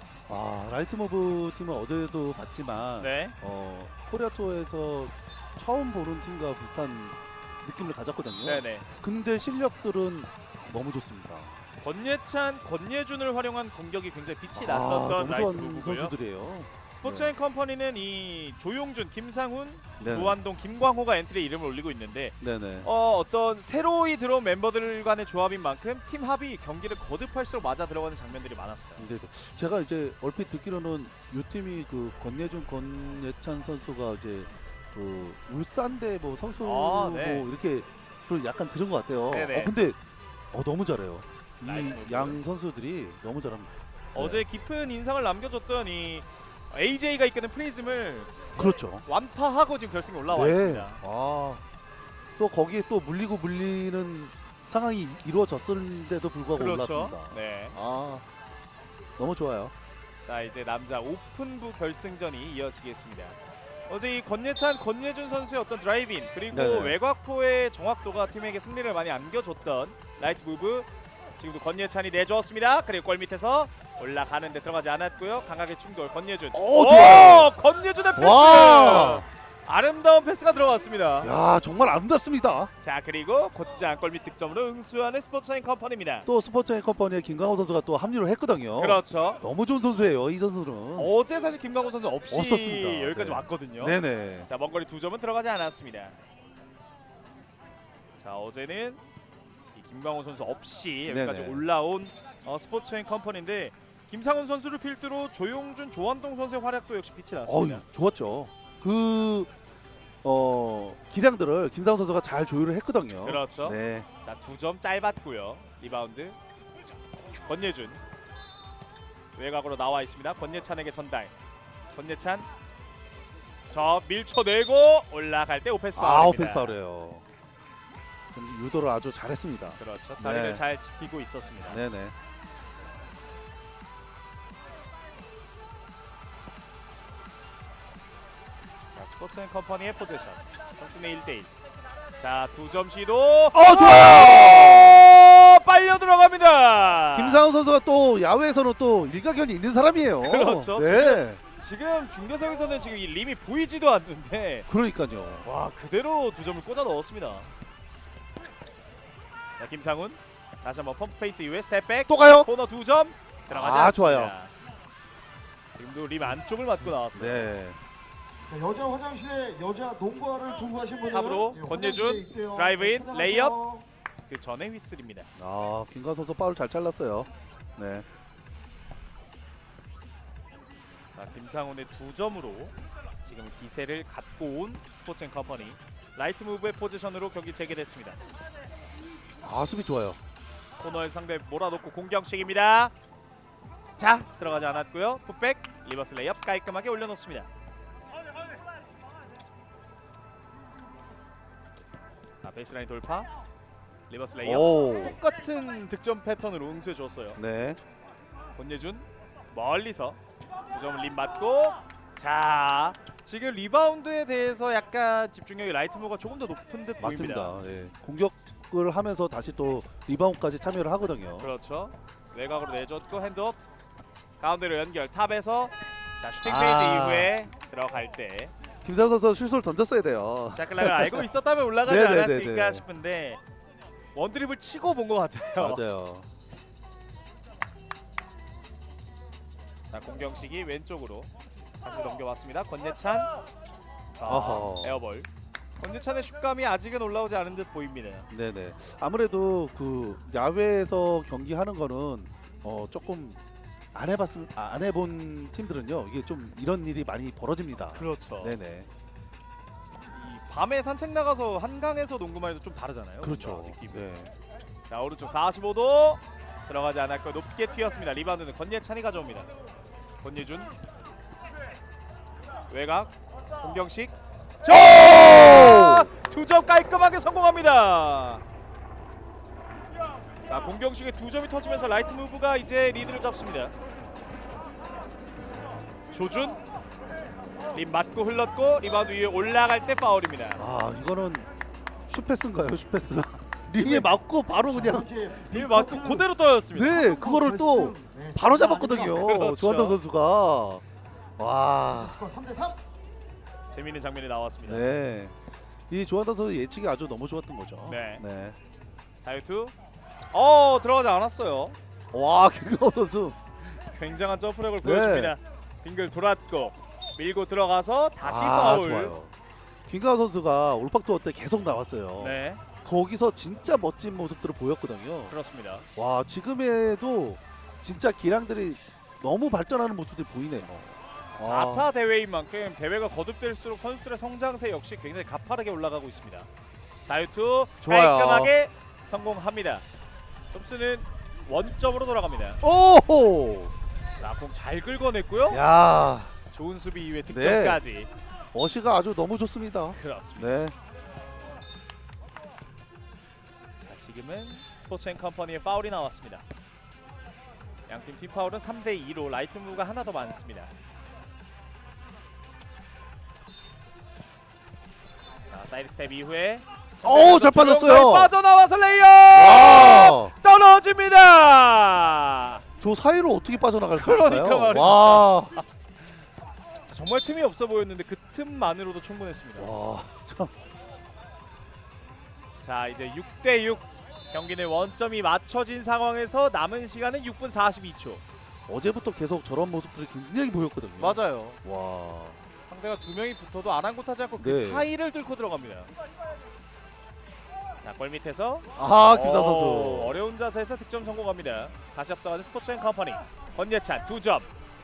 아 라이트 모브 팀은 어제도 봤지만 네. 어, 코리아 투어에서 처음 보는 팀과 비슷한 느낌을 가졌거든요. 네네. 근데 실력들은 너무 좋습니다. 권예찬, 권예준을 활용한 공격이 굉장히 빛이 아, 났었던 너무 라이트 좋은. 선수들이에요. 스포츠 앤 컴퍼니는 이 조용준, 김상훈, 네. 조한동, 김광호가 엔트리에 이름을 올리고 있는데 네네. 어, 어떤 새로이 들어온 멤버들 간의 조합인 만큼 팀 합이 경기를 거듭할수록 맞아 들어가는 장면들이 많았어요. 네, 네. 제가 이제 얼핏 듣기로는 이 팀이 그 권예준, 권예찬 선수가 이제 그 울산대 뭐 선수 아, 네. 뭐 이렇게 그걸 약간 들은 것 같아요. 네네. 어, 근데 어, 너무 잘해요. 라이트 이 모브. 양 선수들이 너무 잘합니다. 네. 어제 깊은 인상을 남겨줬던 이 AJ가 이끄는 프리즘을 그렇죠. 완파하고 지금 결승에 올라와 있습니다. 아, 또 거기에 또 물리고 물리는 상황이 이루어졌는데도 불구하고 그렇죠. 올랐습니다. 네. 아, 너무 좋아요. 자 이제 남자 오픈부 결승전이 이어지겠습니다. 어제 이 권예찬, 권예준 선수의 어떤 드라이빙 그리고 네네. 외곽포의 정확도가 팀에게 승리를 많이 안겨줬던 라이트 무브 지금도 권예찬이 내주었습니다. 그리고 골 밑에서 올라가는데 들어가지 않았고요. 강하게 충돌 권예준. 오, 좋아요. 권예준의 패스. 와, 아름다운 패스가 들어갔습니다. 야 정말 아름답습니다. 자 그리고 곧장 골밑 득점으로 응수하는 스포츠인 컴퍼니입니다. 또 스포츠 컴퍼니의 김강호 선수가 또 합류를 했거든요. 그렇죠. 너무 좋은 선수예요, 이 선수는. 어제 사실 김광호 선수 없이 없었습니다. 여기까지 네. 왔거든요. 네네. 자 먼 거리 두 점은 들어가지 않았습니다. 자 어제는 이 김광호 선수 없이 여기까지 네네. 올라온 어, 스포츠앤 컴퍼니인데 김상훈 선수를 필두로 조용준, 조한동 선수의 활약도 역시 빛이 났습니다. 어유 좋았죠. 그 어, 기량들을 김상호 선수가 잘 조율을 했거든요. 그렇죠. 네. 자 두 점 짧았고요. 리바운드 권예준 외곽으로 나와 있습니다. 권예찬에게 전달. 권예찬 저 밀쳐내고 올라갈 때 오페스 아, 파울입니다. 오펜스 파울이에요. 좀 유도를 아주 잘했습니다. 그렇죠. 자리를 네. 잘 지키고 있었습니다. 네네. 자, 스포츠 앤 컴퍼니의 포지션. 점수는 1대1. 자, 두 점 시도. 어, 좋아요. 오! 빨려 들어갑니다. 김상훈 선수가 또 야외에서는 또 일가견이 있는 사람이에요. 그렇죠. 네. 지금 중계석에서는 지금 이 림이 보이지도 않는데 그러니까요. 와, 그대로 두 점을 꽂아 넣었습니다. 자, 김상훈. 다시 한번 펌프 페인트 이후에 스텝백. 또 가요? 코너 두 점. 들어가지 아, 않습니다. 좋아요. 지금도 림 안쪽을 맞고 나왔어요. 네. 자, 여자 화장실에 여자 농구화를 두고 가신 분들 탑으로 예, 권예준. 드라이브인. 레이업. 그 전에 휘슬입니다. 아, 김광 선수 파울 잘 잘랐어요. 네. 자, 김상훈의 두 점으로 지금 기세를 갖고 온 스포츠 앤 컴퍼니 라이트 무브의 포지션으로 경기 재개됐습니다. 아, 수비 좋아요. 코너에 상대 몰아놓고 공격식입니다. 자, 들어가지 않았고요. 풋백, 리버스 레이업 깔끔하게 올려놓습니다. 자, 베이스라인 돌파, 리버스 레이업 오. 똑같은 득점 패턴으로 응수해 줬어요. 네. 권예준 멀리서 두 점을 림 맞고 자 지금 리바운드에 대해서 약간 집중력이 라이트모가 조금 더 높은 듯 보입니다. 맞습니다. 네. 공격 을 하면서 다시 또 리바운드까지 참여를 하거든요. 그렇죠. 외곽으로 내줬고 핸드업 가운데로 연결 탑에서 자 슈팅 아. 페인트 이후에 들어갈 때 김상훈 선수 슛을 던졌어야 돼요. 샤클락을 알고 있었다면 올라가지 네네네네. 않았을까 싶은데 원드립을 치고 본 것 같아요. 맞아요. 자 공경식이 왼쪽으로 다시 넘겨왔습니다. 권예찬 자, 어허. 에어볼 권예찬의 슛감이 아직은 올라오지 않은 듯 보입니다. 네네. 아무래도 그 야외에서 경기하는 거는 어 조금 안 해봤음 아, 안 해본 팀들은요 이게 좀 이런 일이 많이 벌어집니다. 그렇죠. 네네. 이 밤에 산책 나가서 한강에서 농구만 해도 좀 다르잖아요. 그렇죠. 뭔가 느낌이. 네. 자 오른쪽 45도 들어가지 않았고 높게 튀었습니다. 리바운드는 권예찬이 가져옵니다. 권예준 외곽 공경식 두 점 깔끔하게 성공합니다. 자 공경식의 두 점이 터지면서 라이트 무브가 이제 리드를 잡습니다. 조준 림 맞고 흘렀고 리바운드 위에 올라갈 때 파울입니다. 아 이거는 슈패스인가요 슈패스? 링에 맞고 바로 그냥 이 맞고 그대로 떨어졌습니다. 네 그거를 또 바로 잡았거든요. 그렇죠. 조한동 선수가 와. 3대 3. 재미있는 장면이 나왔습니다. 네. 이 조한동 선수 예측이 아주 너무 좋았던 거죠. 네. 네. 자유투. 어 들어가지 않았어요. 와 김강호 선수. 굉장한 점프력을 네. 보여줍니다. 빙글 돌았고 밀고 들어가서 다시 아 파울. 좋아요. 김강호 선수가 올팍 투어 때 계속 나왔어요. 네 거기서 진짜 멋진 모습들을 보였거든요. 그렇습니다. 와 지금에도 진짜 기량들이 너무 발전하는 모습들이 보이네요. 와. 4차 대회인 만큼 대회가 거듭될수록 선수들의 성장세 역시 굉장히 가파르게 올라가고 있습니다. 자유투 좋아요. 깔끔하게 성공합니다. 점수는 원점으로 돌아갑니다. 오호. 자, 공 잘 긁어냈고요. 야 좋은 수비 이후에 네. 득점까지. 어시가 아주 너무 좋습니다. 그렇습니다. 네. 자, 지금은 스포츠 앤 컴퍼니의 파울이 나왔습니다. 양팀 팀 파울은 3대 2로 라이트 무가 하나 더 많습니다. 자, 사이드 스텝 이후에 어우, 잘 빠졌어요. 빠져나와서 레이업 와. 떨어집니다. 저 사이로 어떻게 빠져나갈 수 그러니까 있을까요? 와. 정말 틈이 없어 보였는데 그 틈만으로도 충분했습니다. 와. 참. 자 이제 6대 6 경기는 원점이 맞춰진 상황에서 남은 시간은 6분 42초. 어제부터 계속 저런 모습들이 굉장히 보였거든요. 맞아요. 와. 상대가 두 명이 붙어도 아랑곳하지 않고 그 네. 사이를 뚫고 들어갑니다. 자, 골 밑에서 아, 김상 오, 선수. 어려운 자세에서 득점 성공합니다. 다시 앞서가는 스포츠앤 컴퍼니 권예찬 두 점.